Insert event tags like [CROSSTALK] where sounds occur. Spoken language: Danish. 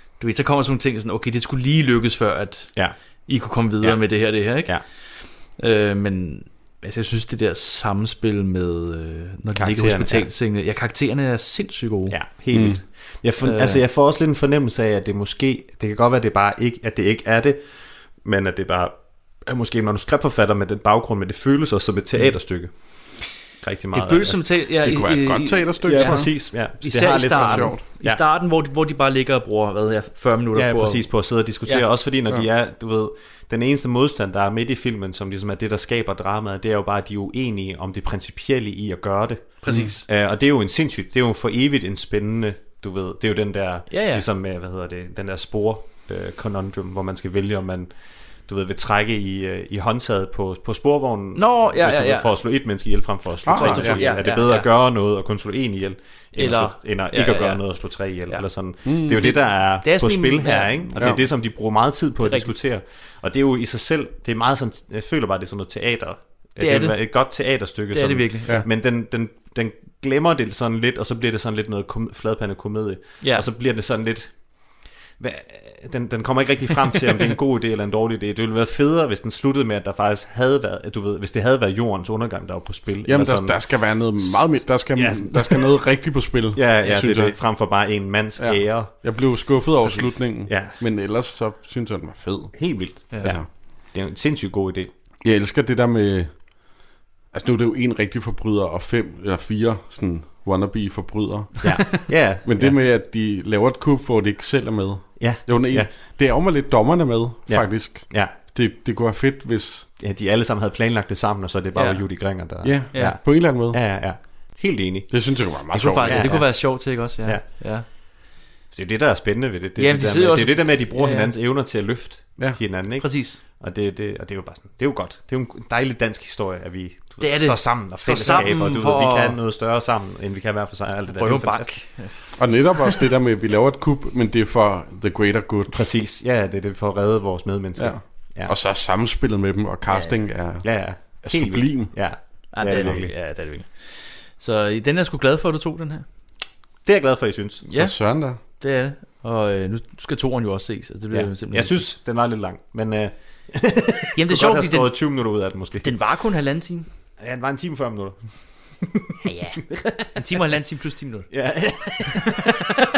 Du ved, så kommer sådan nogle ting, sådan, okay, det skulle lige lykkes før, at ja. I kunne komme videre ja. Ja. med det her, det her, ikke? Ja. Øh, men altså, jeg synes, det der samspil med, øh, når de ligger i Karaktererne, hospitalsengene, ja. ja, karaktererne er sindssygt gode. Ja, helt vildt. Jeg, for, Øh. altså, jeg får også lidt en fornemmelse af, at det måske, det kan godt være, at det bare ikke, at det ikke er det, men at det bare er måske en manuskriptforfatter med den baggrund, men det føles også som et teaterstykke. Rigtig meget. Mm. Det føles som altså, tal, ja, Det kunne være et godt teaterstykke. Ja, Ja. præcis. Ja. Så Især i starten, sjovt. i starten hvor, de, hvor de bare ligger og bruger hvad er, 40 minutter Ja, på præcis på at sidde og diskutere. Ja. Ja. Også fordi, når ja. de er, du ved, den eneste modstand, der er midt i filmen, som ligesom er det, der skaber dramaet, det er jo bare, at de er uenige om det principielle i at gøre det. Præcis. Mm. Øh, og det er jo en sindssygt, det er jo for evigt en spændende, du ved, det er jo den der, Ja, ja. ligesom, øh, hvad hedder det, den der spor øh, conundrum, hvor man skal vælge, om man du ved, vil trække i, øh, i håndtaget på, på sporvognen, Nå, ja, hvis du ja, ved, ja. for at slå et menneske ihjel frem for at slå Ah, tre ja, ihjel. ja, er det ja, bedre ja. at gøre noget og kun slå en ihjel, end, Eller- at, slå, end at ja, ikke at ja, gøre ja. noget og slå tre ihjel? Ja. Eller sådan. Mm, det er jo det, der er, det er er på sådan en- spil her, ja. ikke? Og det er Ja. det, som de bruger meget tid på at Det er rigtigt. diskutere. Og det er jo i sig selv, det er meget sådan, jeg føler bare, det er sådan noget teater. er vil det. være Et godt teaterstykke. Det er det sådan. virkelig. Ja. Men den, den, den glemmer det sådan lidt, og så bliver det sådan lidt noget kom- fladpande komedie. Ja. Og så bliver det sådan lidt... Hvad, den, den kommer ikke rigtig frem til, om det er en god idé eller en dårlig idé. Det ville være federe, hvis den sluttede med, at der faktisk havde været, at du ved, hvis det havde været jordens undergang, der var på spil. eller Jamen, der, sådan. der skal være noget meget mere. Der skal, Ja. der skal noget rigtigt på spil. ja, ja, synes det er jeg. det, frem for bare en mands ja. ære. Jeg blev skuffet over slutningen, Ja. men ellers så synes jeg, den var fed. Helt vildt. Ja. Altså, det er jo en sindssygt god idé. Jeg elsker det der med... Altså nu er det jo en rigtig forbryder og fem eller fire sådan wannabe-forbrydere. Ja, ja. [LAUGHS] Men det ja. med, at de laver et kub, hvor de ikke selv er med. Ja. Det er, en, Ja. ja. det er jo mig lidt dommerne med, Ja. ja. faktisk. Ja. Det, det kunne være fedt, hvis... ja, de alle sammen havde planlagt det sammen, og så er det bare Ja. ja. Judy Gringer, der... Ja, Ja. ja. på en eller anden måde. Ja. ja, ja, ja. Helt enig. Det synes jeg kunne være meget Det kunne, sjovt. faktisk, ja, ja. det kunne være sjovt til, ikke også? Ja. Ja. ja. Det er jo det, der er spændende ved det. Det, er Jamen, de det, der, sidder med, også- det er det der med, at de bruger Ja, ja, ja. ja. hinandens evner til at løfte Ja. ja. hinanden, ikke? Præcis. Og det, det, og det er jo bare sådan, det er jo godt. Det er jo en dejlig dansk historie, at vi du Det er ved, det. står sammen og Står fællesskaber, sammen og du for ved, vi at- kan noget større sammen, end vi kan hver for sig. Alt det der. Prøv det er jo fantastisk. Og netop også det der med, at vi laver et kub, men det er for the greater good. Præcis. Ja, det er det for at redde vores medmennesker. Ja. Ja, Ja. Og så er samspillet med dem, og casting ja. er... ja. ja. Er Helt vildt. sublim. Ja, Ja, det er det virkelig. Ja, det er det virkelig. Så øh, den er jeg sgu glad for, at du tog den her. Det er jeg glad for, I synes. Ja, Ja. Søren der. det er det. Og øh, nu skal toren jo også ses. Altså, det bliver jo Ja. simpelthen... Jeg synes, den var lidt lang, men øh, det Jamen, er det er godt sjovt, have fordi den, skåret 20 minutter ud af den måske. den var kun halvanden time. Ja, den var en time og 40 minutter. Ja, ja. En time og halvanden time plus 10 minutter. Ja,